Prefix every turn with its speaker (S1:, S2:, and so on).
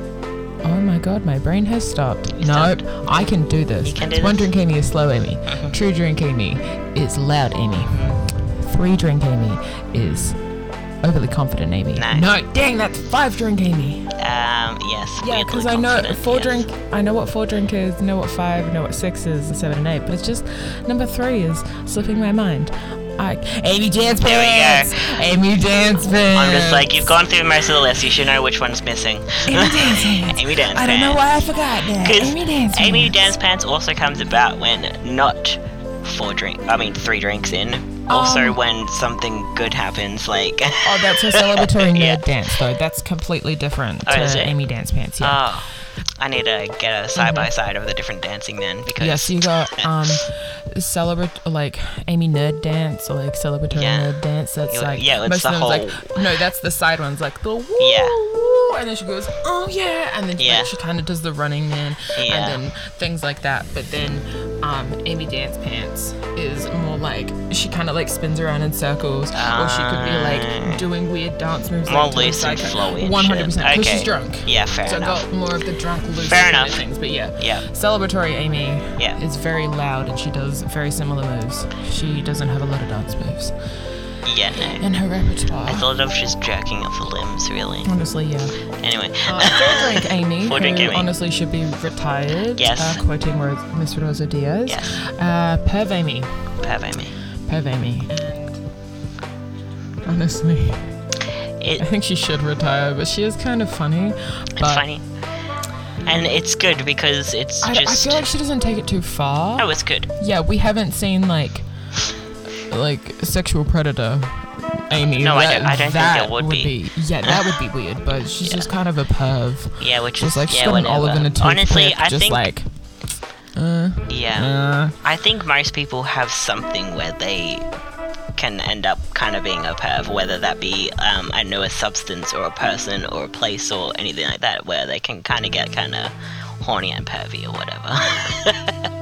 S1: Oh my god, my brain has stopped.
S2: You
S1: nope, I can do this.
S2: You can
S1: One
S2: do this. Uh-huh.
S1: drink Amy is slow Amy. Two drink Amy is loud Amy. Three drink Amy is overly confident Amy.
S2: Nice.
S1: No, dang, that's five drink Amy.
S2: um, yes.
S1: Yeah,
S2: weirdly
S1: because I know
S2: confident,
S1: four
S2: yes.
S1: drink. I know what four drink is. Know what five. Know what six is. And seven and eight. But it's just number three is slipping my mind. I, Amy dance pants. Amy dance pants.
S2: I'm just like, you've gone through most of the list. You should know which one's missing.
S1: Amy dance pants.
S2: Amy Dance
S1: I don't know
S2: Pants.
S1: why I forgot that.
S2: 'Cause
S1: Amy dance pants.
S2: Amy Dance Pants also comes about when not four drink, I mean three drinks in. Also
S1: Um.
S2: when something good happens, like
S1: Oh, that's her celebratory nerd
S2: Yeah.
S1: dance though. That's completely different
S2: Oh, is
S1: to
S2: it?
S1: Amy dance pants. Yeah.
S2: oh, I need to get a side by side of the different dancing then because
S1: Mm-hmm. Yes, you got um, celebrate like Amy nerd dance or like celebratory
S2: Yeah.
S1: nerd dance. That's
S2: Yeah,
S1: like
S2: yeah, it's
S1: most
S2: the
S1: of them is like
S2: whole-
S1: no, that's the side ones like the woo,
S2: Yeah.
S1: woo, and then she goes oh yeah, and then
S2: Yeah.
S1: like, she kind of does the running man
S2: Yeah.
S1: and then things like that. But then um, Amy dance pants is more like she kind of like spins around in circles, or she could be
S2: Ah.
S1: like doing weird dance moves.
S2: more
S1: like, to the
S2: loose and
S1: side-
S2: flowy. and
S1: 100%
S2: shit.
S1: because
S2: Okay.
S1: she's drunk.
S2: Yeah, fair
S1: So I
S2: enough.
S1: got more of the drunk loose
S2: Fair
S1: kind of
S2: enough.
S1: things, but yeah.
S2: Yeah.
S1: Celebratory Amy
S2: Yeah.
S1: is very loud and she does very similar moves. She doesn't have a lot of dance moves
S2: Yeah, no.
S1: in her repertoire.
S2: I thought of just jerking off the limbs, really.
S1: honestly, yeah.
S2: Anyway,
S1: Uh, four drink Amy,
S2: Four drink
S1: who
S2: Amy.
S1: honestly should be retired.
S2: Yes.
S1: Uh, quoting Ro- Miss Rosa Diaz.
S2: Yes.
S1: Uh, Perv Amy.
S2: have Amy.
S1: Perv Amy. And honestly, I
S2: It,
S1: think she should retire, but she is kind of funny.
S2: it's
S1: but
S2: funny, and it's good because it's
S1: I, d- I
S2: just.
S1: feel like she doesn't take it too far.
S2: oh, it's good.
S1: Yeah, we haven't seen like like sexual predator Amy.
S2: No, I
S1: that,
S2: don't- I don't think
S1: that
S2: it would be.
S1: Yeah, that would be weird, but she's just kind of a perv.
S2: Yeah, which
S1: Just
S2: is
S1: like she's
S2: yeah,
S1: got an
S2: whatever.
S1: olive and a toothpick.
S2: Honestly, I
S1: just
S2: think
S1: like uh,
S2: yeah.
S1: uh,
S2: I think most people have something where they can end up kind of being a perv, whether that be um, I know a substance or a person or a place or anything like that, where they can kind of get kind of horny and pervy or whatever.